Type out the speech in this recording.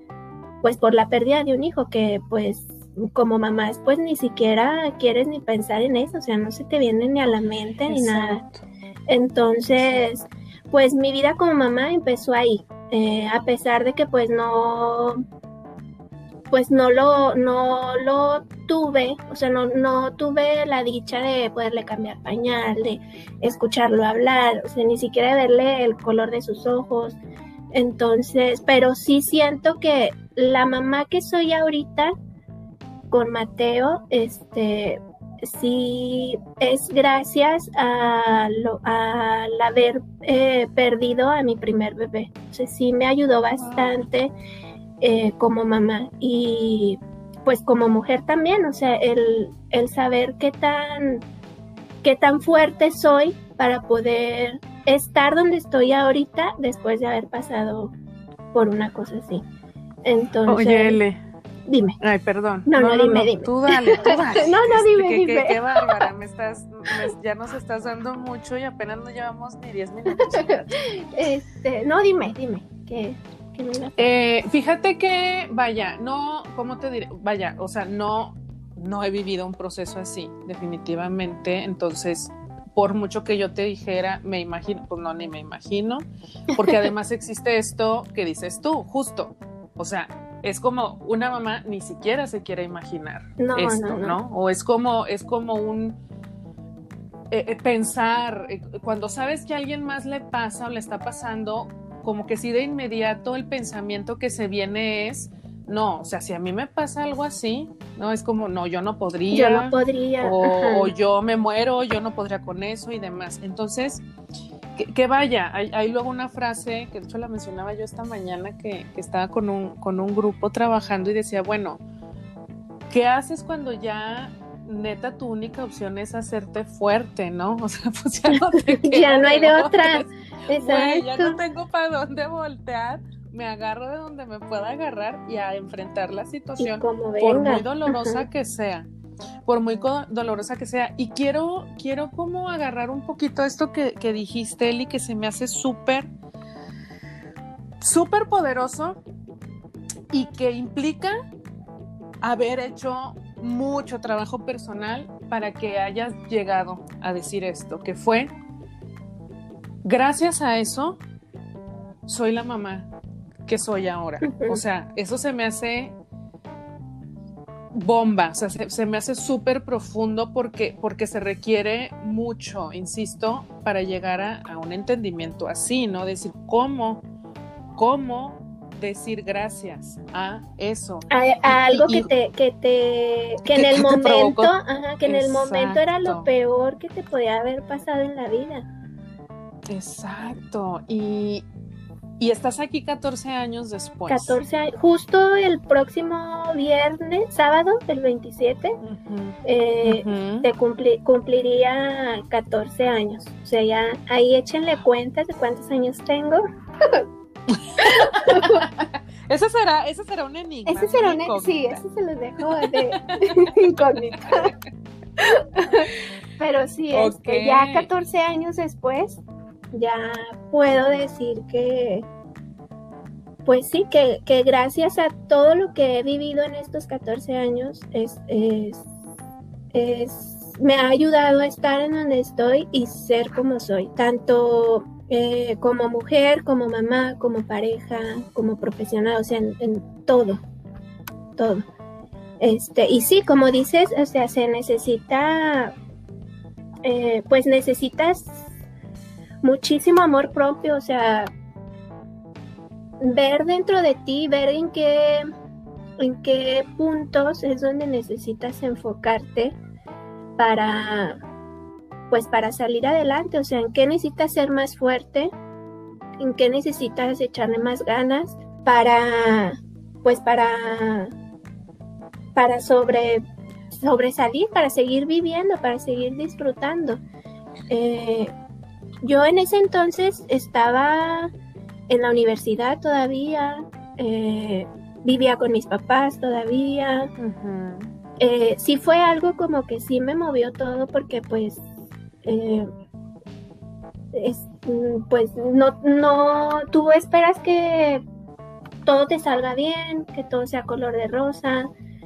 pues, por la pérdida de un hijo que, pues, como mamá, pues ni siquiera quieres ni pensar en eso, o sea, no se te viene ni a la mente ni nada. Entonces, pues mi vida como mamá empezó ahí, eh, a pesar de que pues no, pues no lo, no lo tuve, o sea, no, no tuve la dicha de poderle cambiar pañal, de escucharlo hablar, o sea, ni siquiera verle el color de sus ojos. Entonces, pero sí siento que la mamá que soy ahorita con Mateo, este, sí es gracias a lo, al haber eh, perdido a mi primer bebé. O sea, sí me ayudó bastante eh, como mamá y pues como mujer también, o sea, el, el saber qué tan, qué tan fuerte soy para poder estar donde estoy ahorita después de haber pasado por una cosa así. Entonces, Oye, L. dime. Ay, perdón. No, no, dime, dime. Tú dale, tú dale. No, no, dime, Qué- dime. Qué, qué bárbara, me estás, me- ya nos estás dando mucho y apenas no llevamos ni 10 minutos. Este, no, dime, dime. ¿Qué, Eh, fíjate que, vaya, no, ¿cómo te diré? Vaya, o sea, no, no he vivido un proceso así, definitivamente. Entonces, por mucho que yo te dijera, me imagino, pues no, ni me imagino, porque además existe esto que dices tú, justo. O sea, es como una mamá ni siquiera se quiere imaginar No, esto, no, ¿no? no. O es como, es como un eh, eh, pensar, eh, cuando sabes que a alguien más le pasa o le está pasando, como que si de inmediato el pensamiento que se viene es, no, o sea, si a mí me pasa algo así, no, es como, no, yo no podría, Yo no podría. o, yo me muero, yo no podría con eso y demás. Entonces, que, que vaya, hay, hay luego una frase que de hecho la mencionaba yo esta mañana que, que estaba con un, con un grupo trabajando y decía, bueno, ¿qué haces cuando ya neta tu única opción es hacerte fuerte, ¿no? O sea, pues ya no te Ya no hay de otra. Güey, ya no Exacto. tengo para dónde voltear, me agarro de donde me pueda agarrar y a enfrentar la situación por muy dolorosa Ajá. que sea, por muy dolorosa que sea. Y quiero, quiero como agarrar un poquito esto que, que dijiste, Eli, que se me hace súper, súper poderoso y que implica haber hecho mucho trabajo personal para que hayas llegado a decir esto, que fue, gracias a eso, soy la mamá que soy ahora. O sea, eso se me hace bomba, o sea, se, se me hace súper profundo porque, porque se requiere mucho, insisto, para llegar a, a un entendimiento así, ¿no? Decir, ¿cómo? ¿Cómo decir gracias a eso? a, a algo Y- que te, que te, que en que- el que momento, ajá, que en el momento era lo Exacto. peor que te podía haber pasado en la vida. Exacto. Y, y estás aquí 14 años después. 14 años, justo el próximo viernes, sábado, el 27, Ujú, eh, ujú. te cumpli- cumpliría 14 años. O sea, ya ahí échenle cuentas de cuántos años tengo. Ese será, ese será un enigma. Ese será un... Sí, ese se los dejo de incógnita. Pero sí, este, Ok. ya 14 años después, ya puedo decir que, pues sí, que, que gracias a todo lo que he vivido en estos 14 años, es, es, es- me ha ayudado a estar en donde estoy y ser como soy, tanto eh, como mujer, como mamá, como pareja, como profesional, o sea, en, todo, todo. Este, y sí, como dices, o sea, se necesita, eh, pues necesitas muchísimo amor propio, o sea, ver dentro de ti, ver en qué, en qué puntos es donde necesitas enfocarte para, pues para salir adelante, o sea, en qué necesitas ser más fuerte, en qué necesitas echarle más ganas para, pues para, para sobre, sobresalir, para seguir viviendo, para seguir disfrutando. Eh, yo en ese entonces estaba en la universidad todavía, eh, vivía con mis papás todavía. Eh, sí fue algo como que sí me movió todo porque pues, eh, es- pues no, no, tú esperas que todo te salga bien, que todo sea color de rosa.